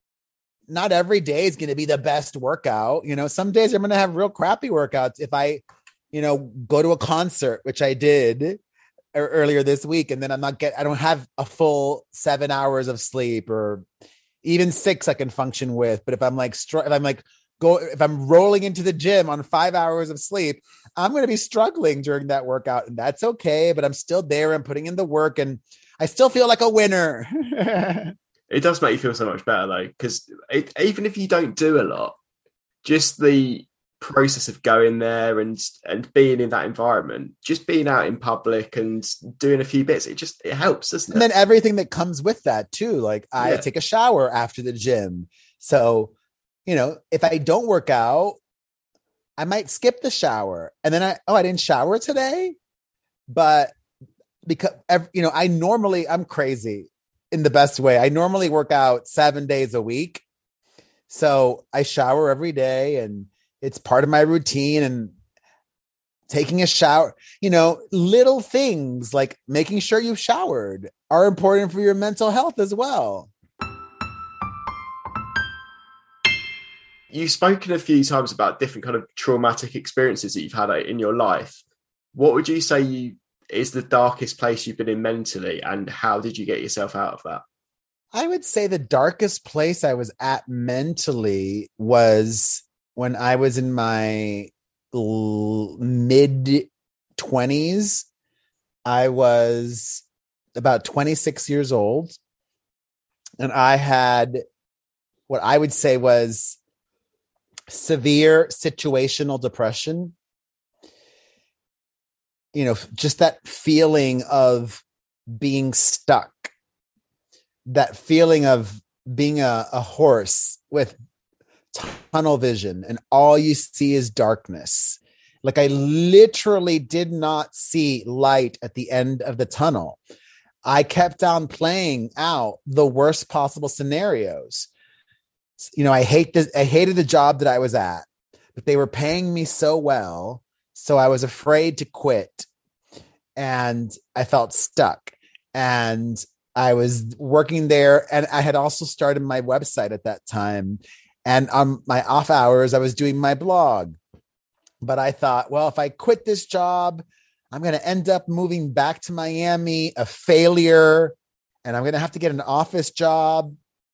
not every day is going to be the best workout. You know, some days I'm going to have real crappy workouts. If I, you know, go to a concert, which I did, earlier this week and then i'm not get i don't have a full seven hours of sleep or even six i can function with but if i'm like str- if i'm like go if i'm rolling into the gym on five hours of sleep i'm going to be struggling during that workout and that's okay but i'm still there and putting in the work and i still feel like a winner. It does make you feel so much better though because even if you don't do a lot just the process of going there and and being in that environment just being out in public and doing a few bits it just it helps doesn't it and then everything that comes with that too like i yeah. take a shower after the gym. So you know if i don't work out i might skip the shower. And then i oh i didn't shower today? But because you know i normally i'm crazy in the best way. I normally work out seven days a week. So i shower every day and it's part of my routine and taking a shower you know little things like making sure you've showered are important for your mental health as well. You've spoken a few times about different kind of traumatic experiences that you've had in your life. What would you say you is the darkest place you've been in mentally and how did you get yourself out of that? I would say the darkest place i was at mentally was when I was in my l- mid 20s. I was about 26 years old. And I had what I would say was severe situational depression. You know, just that feeling of being stuck, that feeling of being a, a horse with tunnel vision and all you see is darkness. Like I literally did not see light at the end of the tunnel. I kept on playing out the worst possible scenarios. You know, I hate this, I hated the job that I was at, but they were paying me so well. So I was afraid to quit and I felt stuck. And I was working there and I had also started my website at that time and on my off hours, I was doing my blog. But I thought, well, if I quit this job, I'm going to end up moving back to Miami, a failure, and I'm going to have to get an office job.